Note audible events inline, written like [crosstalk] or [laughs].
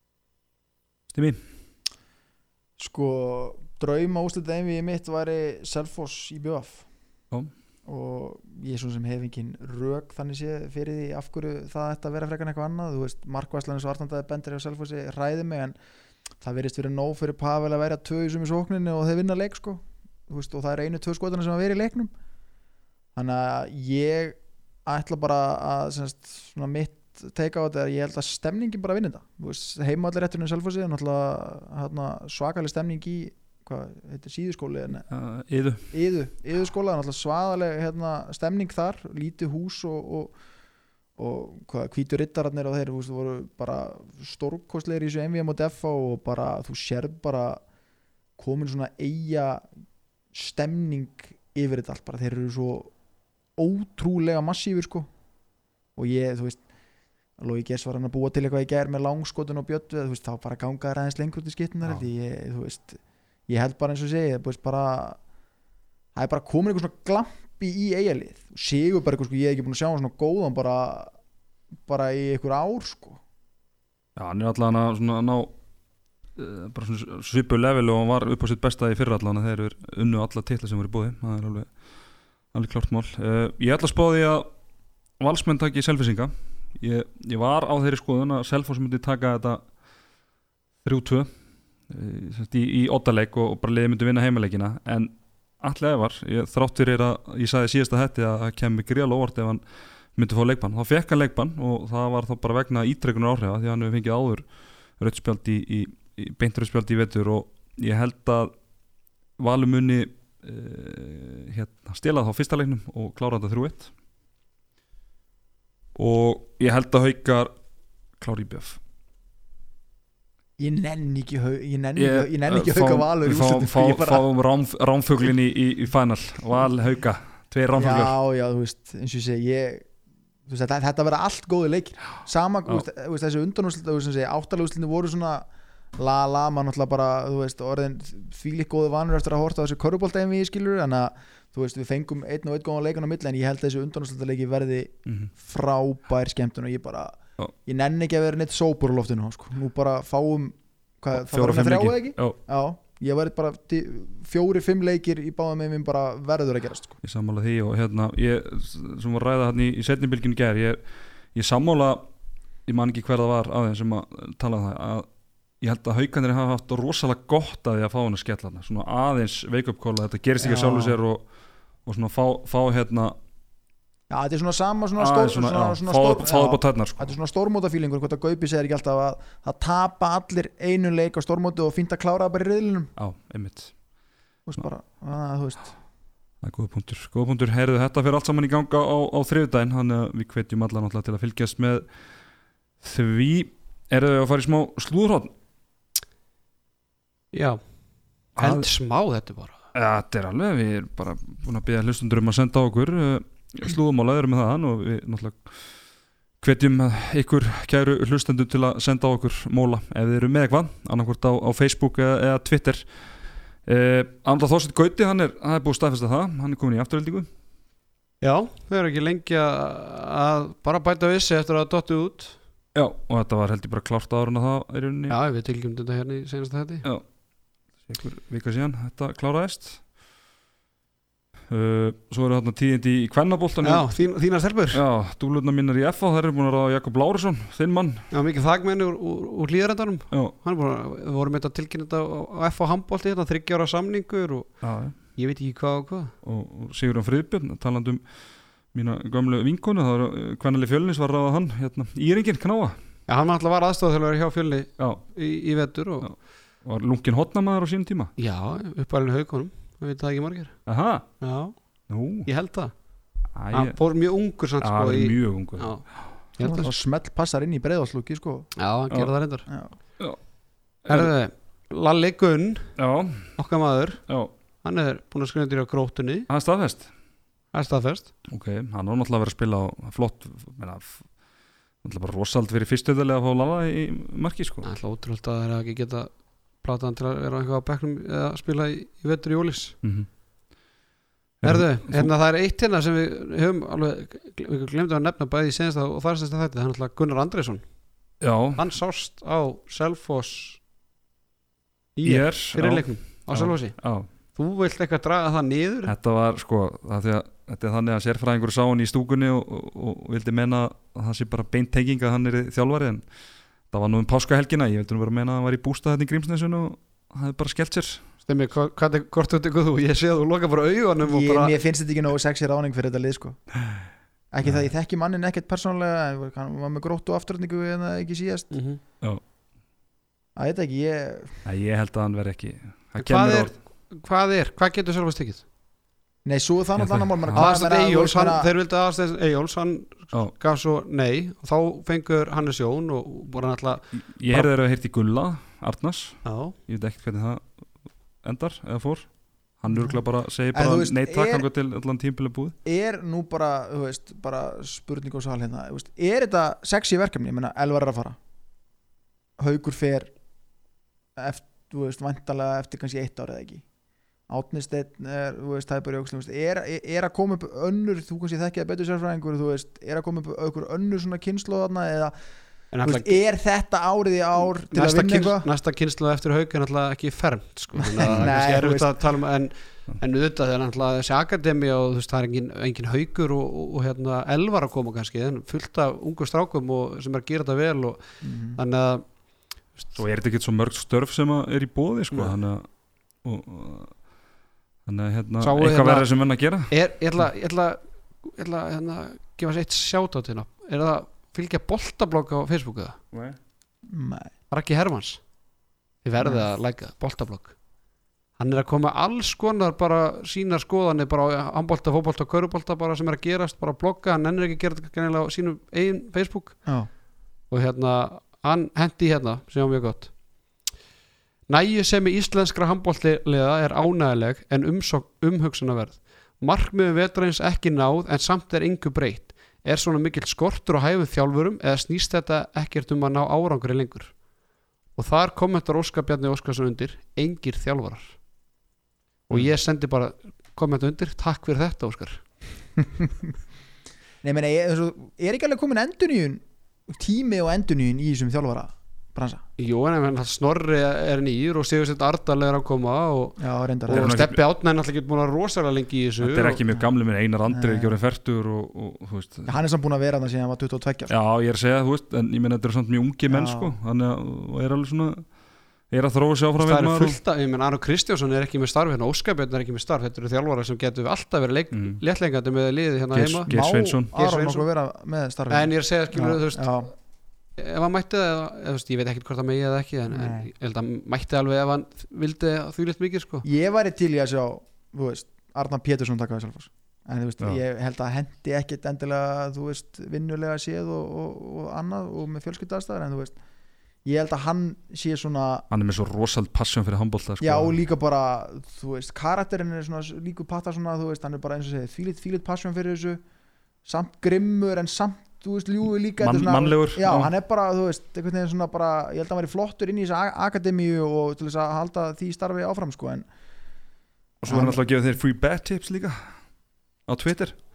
Stimmi? Sko, drauma úslita einvið mitt væri Selfoss í BF Já. og ég er svona sem hef engin rök þannig sé fyrir því af hverju það ætti að vera frekar en eitthvað annað þú veist, markvæslan eins og artandæði bendir á Selfossi ræði mig en það verist verið nóg fyrir Pavel að vera tvö í sumi sókninni og þeir vinna leik sko Þú veist, og það er einu tvö skotana sem að vera í leiknum þannig að ég ætla bara að semst, svona mitt teika á þetta er að ég held að stemningin bara vinna þetta heimallir rétturinn í Selfossi er náttúrulega hana, svakaleg stemning í hvað, heitir síðuskóli en Uh, Eðu? yðu, yðu skóla náttúrulega svaðaleg hérna, stemning þar, lítið hús og, og, og hvað, hvítu rittararnir og þeir þú veist, voru bara stórkostlegir í þessu MVM og DFA og bara, þú sér bara komin svona eiga stemning yfir þetta allt bara, þeir eru svo ótrúlega massífur sko og ég, þú veist Lói Gers var hann að búa til eitthvað í gær með langskotun og bjött þú veist, þá bara ganga þær aðeins lengur til Já. skittunar því ég, þú veist, ég held bara eins og segi, þú veist, bara það er bara komin eitthvað svona glampi í eigalið og sigur bara eitthvað, sko, ég hef ekki búin að sjá hann svona góðan bara, bara í einhver ár, sko Já, hann er allan að svona ná eh, bara svona svipu level og hann var upp á sitt besta í fyrra allan að þeir eru unnu alla titla sem eru búið, það er alveg alveg klart mál. Uh, ég ætla að spá því að valsmenn taki selfisinga ég, ég var á þeirri skoðun að Selfoss myndi taka þetta 3-2 uh, í, í ottaleik og, og bara liði myndi vinna heimaleikina en allega var, ég, þrátt fyrir að ég sagði síðasta hætti að það kemur gríal óvart ef hann myndi fá leikbann, þá fekk hann leikbann og það var þá bara vegna ítrekunar áhrifa því að hann hefur fengið áður rauðspjald í, í, í beintröðspjald í vetur og ég held að Valur muni uh, hérna, stelað þá fyrsta leiknum og klára þetta 3-1 og ég held að haukar klára í bjöf ég nenni ekki, hau- ég nenni Ég- eh, ekki, ég nenni ekki fáum- hauka valur í við fáum, úrslitum, fáum, ég bara- fáum rám, rámfuglin í, í, í final Val hauka, tveir rámfuglar já, já, þú veist, eins og ég segi ég, þú veist, þetta, þetta verða allt góði leikir sama, Já. þú veist, þú veist, þessi undanúslita áttalúslita voru svona la la, maður náttúrulega bara, þú veist, orðin þvílík góði vanur eftir að horta á þessu körubólta en við skilur, en að, þú veist, við fengum einn og einn góðan leikan á milli, en ég held að þessi undanúslita leiki verði mm frábær skemmtun og ég bara, Já. ég nenni ekki að vera neitt sópur á loftinu, sko, nú bara fáum hvað, það voru með þrjá eða ekki? já, Já, ég verði bara di- fjórir, fimm leikir í báðum með mér bara verður að gerast, sko ég sammála því og hérna ég, sem var að ræða hérna í, í setnibylginu ger ég, ég sammála ég man ekki hver það var aðeins sem að tala um það að ég held að haukandir hafa haft rosalega gott að því að fá hann að skella hana svona aðeins veikupkóla, þetta gerist ekki að Já. sjálfu sér og, og svona fá, fá hérna Já, þetta er svona sama svona stór, aðeins svona, svona, já, svona fá stór, upp- fá upp á já, tærnar sko. Þetta er svona stórmótafílingur hvort að Gaupi segir ekki alltaf að það tapa allir einu leik á stórmóti og fínt að klára það bara í riðlinum já, einmitt Þú veist bara, að, þú veist Það er góða punktur, góða punktur, heyrðu þetta fyrir allt saman í ganga á, á þriðudaginn, þannig að við hvetjum alla náttúrulega til að fylgjast með því Eru þau að fara í smá slúðrótt? já, held smá þetta bara Þetta er alveg, við erum bara búin að bíða hlustundur um að senda á okkur uh, slúðumála erum með það og við náttúrulega hvetjum ykkur kæru hlustendur til að senda á okkur móla ef þið eru með eitthvað, annarkvort á, á Facebook eða, eða Twitter uh, Andra Þorsett Gauti, hann er, hann er búið staðfesta það hann er komin í afturöldingu já, þau eru ekki lengi að að bara bæta vissi eftir að það dotti út Já, og þetta var heldur bara klárt áður en að það er unni já, við tilgjum þetta hérna í senast þetta ykkur vika síðan þetta kláraðist uh, Svo eru þarna tíðindi í kvennabóltanum já, þín, þína stelpur, Já, dúlutna mínar í FA, þær eru búin að ráða Jakob Lárusson, þinn mann já, mikið þagmenn úr, úr, úr líðarendanum Já, hann er bara, við vorum eitthvað tilkynna þetta á- á F á handbólti hérna, þryggjára samningur og já já. ég veit ekki hvað og hvað og, og Sigurðan Friðbjörn, talandi um mína gamlu vinkonu, það var kvennali fjölnis var að ráða hann, hérna, Íringin Knáa já, hann alltaf var aðstofað þegar hjá fjölni Já, í, í vetur og var lunkin hotnamaður á sínum tíma já, uppalinn haugunum það veit það ekki margir Aha, já, nú, ég held það, æ, hann fór mjög ungur samt það sko var í, mjög ungur já, ég held og það smelt passar inn í breiðarslúki sko. já, hann Já. gerði það reyndar Já. Er- Herðu, Lalli Gunn, Já, okkar maður já, hann er búin að skrifa undir á grótunni hann er staðfest það er staðfest Ok, hann var náttúrulega að vera að spila á flott, menna, f- náttúrulega bara rosald fyrir fyrstöðlega að fá Lala í marki, sko það er alltaf ótrúld að það er ekki geta platan til að vera eitthvað á bekknum eða spila í, í vetur í ólís Mhm. Herðu, hérna það er eitt hérna sem við höfum alveg, við glemdum að nefna bæði í senasta og farstasta þetta, það er náttúrulega Gunnar Andriðsson Já, hann sást á Selfoss í ég er fyrir leiknum á Já. Selfossi, Já, þú vilt eitthvað draga það niður Þetta var sko það því að, þetta er þannig að sérfræðingur sá hann í stúkunni og, og, og vildi menna að það sé bara beint tenging að hann er þjálfari en það var nú um páskahelgina ég vildi nú bara menna að hann var í bústað hérna í Grímsnesun og hann hefði bara skellt sér Stemmi, hva- hvað er hvort þú tekur þú, ég sé að þú loka bara augunum og ég, bara, mér finnst þetta ekki nógu sexy ráning fyrir þetta lið sko. ekki það ég þekki mannin ekkert persónulega en hann var með gróttu afturöndingu en það ekki síðast mm að þetta ekki ég Nei, ég held að hann veri ekki það Hvað kemur er- orð hvað er, hvað getur Selfoss tekið? nei svo er það Ég náttúrulega annar mál maður- hvað Aðstætt meina, þú Eyjóls, veist, hann, bara- þeir vildi aðstætt Eyjóls, hann Já. gaf svo nei og þá fengur Hannes Jón og og bara náttúrulega, Ég heyrði þeirra hirt í Gulla, Arnars já, ég veit ekkert hvernig það endar eða fór hann örgulega bara segir En þú bara veist, neittak er- er... til allan tímpileg búið er nú bara, þú veist, bara spurning og sal hérna, þú veist, er þetta sexy verkefni, ég meina Elvar er að fara Haugur fer eftir, þú veist, vantarlega eftir kannski eitt ár eða ekki Átnisteinn er, þú veist, tæpur í ógslum veist, er, er að koma upp önnur, þú kannski þekki það betur sérfræðingur, þú veist, er að koma upp önnur, önnur svona kynnslóð þarna eða, en þú náttúrulega veist, er þetta árið í ár til að næsta, vinna kyns, eitthvað næsta kynslu eftir haug er náttúrulega ekki fermt [laughs] sko. þannig að það Nei, kannski er þú erfitt að tala um en, en auðvitað þegar náttúrulega þessi akademi og þú veist það er engin, engin haugur og, og, og hérna, elvar að koma kannski en fullt af ungu strákum og, sem er að gera þetta vel og, Mhm. þannig að svo er þetta ekki svo mörg störf sem að er í bóði sko, Nei. þannig að og, og- þannig að hérna, Sáu eitthvað hérna- verður sem menn að gera er, ég ætla ég ætla, ég ætla hérna, gefa sér eitt sjátt á tína er það að fylgja boltablokk á Facebooku það Nei. Nei, Raki Hermans þið verðið að læka boltablokk hann er að koma með alls konar bara sínar skoðanir bara á handbolta, fótbolta, körubolta bara sem er að gerast bara að blogga, hann ennir ekki að gera þetta greinilega á sínum eigin Facebook já, og hérna, hann hendi í hérna sem var mjög gott Næju sem í íslenskra handboltliða er ánægileg en umsók, umhugsunarverð Markmiðum veturins ekki náð en samt er yngu breytt Er svona mikill skortur og hæfu þjálfurum eða snýst þetta ekkert um að ná árangri lengur og þar kommentar Óskar Bjarni Óskarsson undir engir þjálfarar og ég sendi bara kommenta undir, takk fyrir þetta Óskar nei, meni, er, er ekki alveg komin endurnýjun tími og endurnýjun í þessum þjálfara bransa, Jó, en ef hann- snorri er nýr og segur þetta artarlega að koma og, já, reyndar Þeir eru og nú ekki- steppi átna er náttúrulega ekki búin að rosalega lengi í þessu þetta er ekki mjög gamli minn Einar Andri Nei. ekki orðin færtur og, og þú veist Já, hann er samt búin að vera þarna síðan hann var 22 sko. já ég er að segja þú veist en ég meina þetta er samt mjög ungi menn Já. sko þannig að og er alveg svona er að þróa sig og áfram hérna vel það er maður fullt að, ég menn Arnur Kristjánsson er ekki með starf hérna, Óskar Björn er ekki með starf þetta eru þjálfarar sem getur alltaf verið leik, og, mm. léttlengandi með liðið hérna Geirs- heima Geir Sveinsson. Má Aron Sveinsson. okkur vera með starfi en ég er að segja, skilur, þú veist já, ef hann mætti það, eða- eða, þú veist, ég veit ekkert hvort það megi eða ekki, en, en Nei. ég held að hann mætti alveg ef hann vildi því litt mikið, sko Ég væri til í að sjá þú veist, Arnar Pétursson takaði Selfoss en þú veist, Já. ég held að hendi ekkit endilega þú veist, vinnulega séð og, og, og annað og með fjölskyldaðstæðar en þú veist ég held að hann sé svona hann er með svo rosald passion fyrir handbólta sko. já og líka bara, þú veist, karakterinn er svona líku patta svona, þú veist, hann er bara eins og segið þvílitt, þvílitt passion fyrir þessu samt grimmur en samt, þú veist, ljúi líka Man, þetta er svona- mannlegur Já, hann er bara, þú veist, einhvern veginn svona bara ég held að hann væri flottur inn í þessa a- akademíu og til þess að halda því starfi áfram sko, en og svo er hann alltaf að gefa þeir free bet tips líka á Twitter